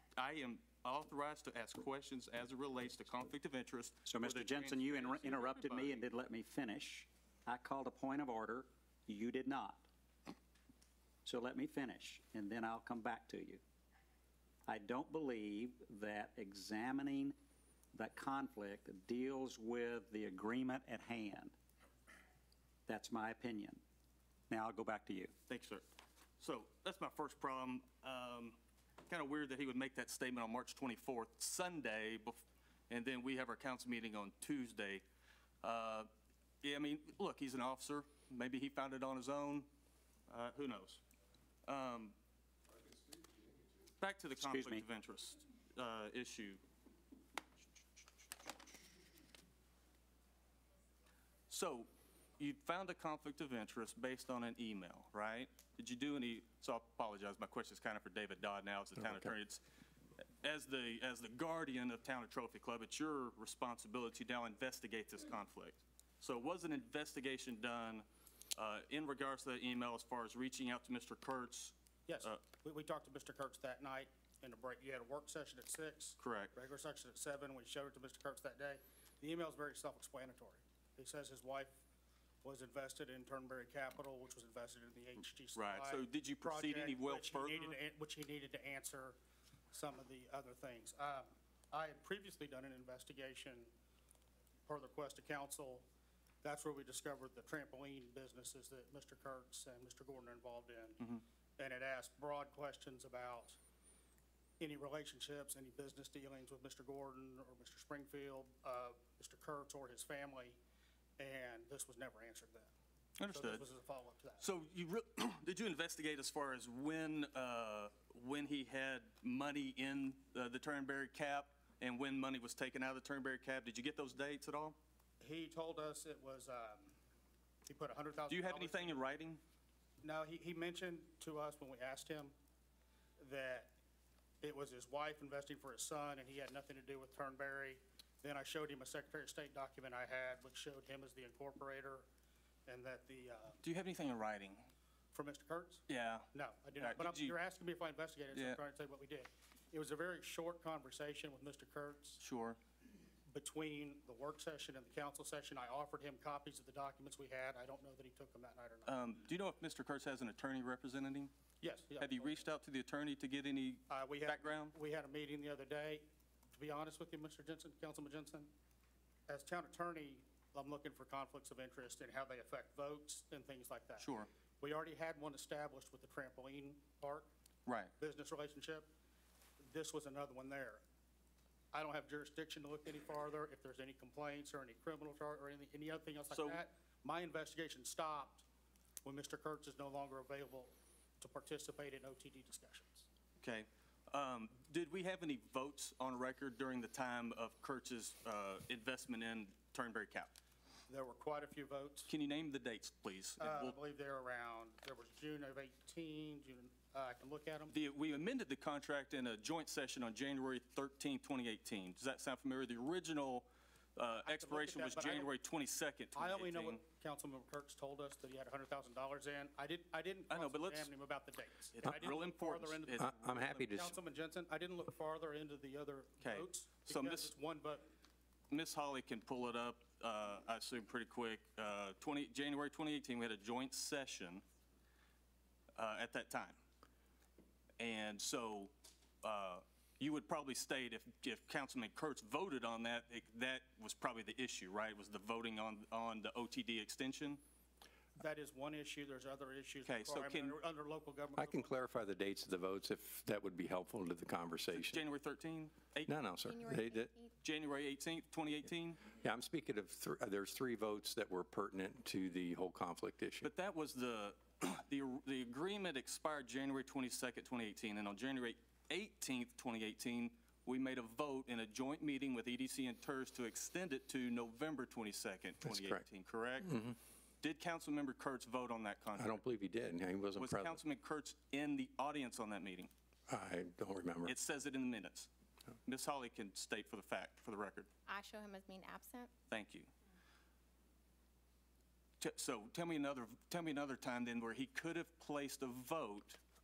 I am authorized to ask questions as it relates to conflict of interest. So, with the Mr. Jensen, you inter- transparency of interrupted me and everybody. did let me finish. I called a point of order. You did not. So let me finish, and then I'll come back to you. I don't believe that examining that conflict deals with the agreement at hand. That's my opinion. Now I'll go back to you. Thanks, sir. So that's my first problem. Kind of weird that he would make that statement on March 24th, Sunday, bef- and then we have our council meeting on Tuesday. Uh, Yeah, I mean, look, he's an officer. Maybe he found it on his own. Uh, Who knows? Um, Back to the Excuse conflict of me. interest uh, issue. So you found a conflict of interest based on an email, right? Did you do any, so I apologize, my question is kind of for David Dodd now as the town attorney. It's, as the, as the guardian of Town of Trophy Club, it's your responsibility to now investigate this conflict. So was an investigation done uh, in regards to that email as far as reaching out to Mr. Kurtz? Yes, Uh, we, we talked to Mr. Kurtz that night in the break. You had a work session at six. Correct. Regular session at seven. We showed it to Mr. Kurtz that day. The email's very self-explanatory. He says his wife was invested in Turnberry Capital, which was invested in the HGCI. Right, so did you proceed any project, well which he needed further? to an- Which he needed to answer some of the other things. Um, I had previously done an investigation per the request of council. That's where we discovered the trampoline businesses that Mr. Kurtz and Mr. Gordon are involved in. Mm-hmm. And it asked broad questions about any relationships, any business dealings with Mr. Gordon or Mr. Springfield, uh, Mr. Kurtz or his family, and this was never answered then. So Understood. this was a follow-up to that. So you, re- did you investigate as far as when, uh, when he had money in uh, the Turnberry cap and when money was taken out of the Turnberry cap? Did you get those dates at all? He told us it was, um, he put a hundred thousand. Do you have anything in writing? No, he, he mentioned to us when we asked him that it was his wife investing for his son and he had nothing to do with Turnberry. Then I showed him a Secretary of State document I had, which showed him as the incorporator and that the, uh, Do you have anything in writing? for Mr. Kurtz? Yeah. No, I do All right, not. But did I'm- you- you're asking me if I investigated, so Yeah. I'm trying to tell you what we did. It was a very short conversation with Mr. Kurtz Sure. between the work session and the council session. I offered him copies of the documents we had. I don't know that he took them that night or not. Um, Do you know if Mr. Kurtz has an attorney representing him? Yes. yeah. Have you reached out to the attorney to get any Uh, we had- background? We had a meeting the other day. To be honest with you, Mr. Jensen, Councilman Jensen, as town attorney, I'm looking for conflicts of interest and how they affect votes and things like that. Sure. We already had one established with the trampoline park Right. business relationship. This was another one there. I don't have jurisdiction to look any farther. If there's any complaints or any criminal charge or anything, any other thing else So- like that, my investigation stopped when Mr. Kurtz is no longer available to participate in OTD discussions. Okay. Um, Did we have any votes on record during the time of Kurtz's uh, investment in Turnberry cap? There were quite a few votes. Can you name the dates, please? And Uh, I we'll- believe they're around, there was June of 18, June, uh, I can look at them. The, we amended the contract in a joint session on January 13, 2018. Does that sound familiar? The original uh, expiration that, was but I don't- January 22nd, 2018. I only know what Councilmember Kurtz told us, that he had $100,000 in. I didn't, I didn't I know, but let's- cross-examine him about the dates. It's I didn't real look important. farther into- It's- I- I'm happy to, s- Councilman Jensen, I didn't look farther into the other 'Kay. votes. So, because Miss- it's One vote, Ms. Holly can pull it up, uh, I assume, pretty quick. Uh, 20, January 2018, we had a joint session uh, at that time. And so uh, you would probably state if, if Councilman Kurtz voted on that, it- that was probably the issue, right? Was the voting on, on the OTD extension? that is one issue, there's other issues. Okay, so requirement can- under- Under local government. I can clarify the dates of the votes if that would be helpful to the conversation. January 13? Eight- No, no, sir. They January did- 18th. January 18th, 2018? Yeah, I'm speaking of, thr- uh, there's three votes that were pertinent to the whole conflict issue. But that was the, the, the agreement expired January 22nd, 2018, and on January 18th, 2018, we made a vote in a joint meeting with EDC and TERS to extend it to November 22nd, That's correct. Mm-hmm. 2018, correct? Did Councilmember Kurtz vote on that I contract? don't believe he did, and he wasn't Was present. Councilman Kurtz in the audience on that meeting? I don't remember. It says it in the minutes. Ms. Holly can state for the fact, for the record. I show him as being absent. Thank you. T- So tell me another, tell me another time then where he could have placed a vote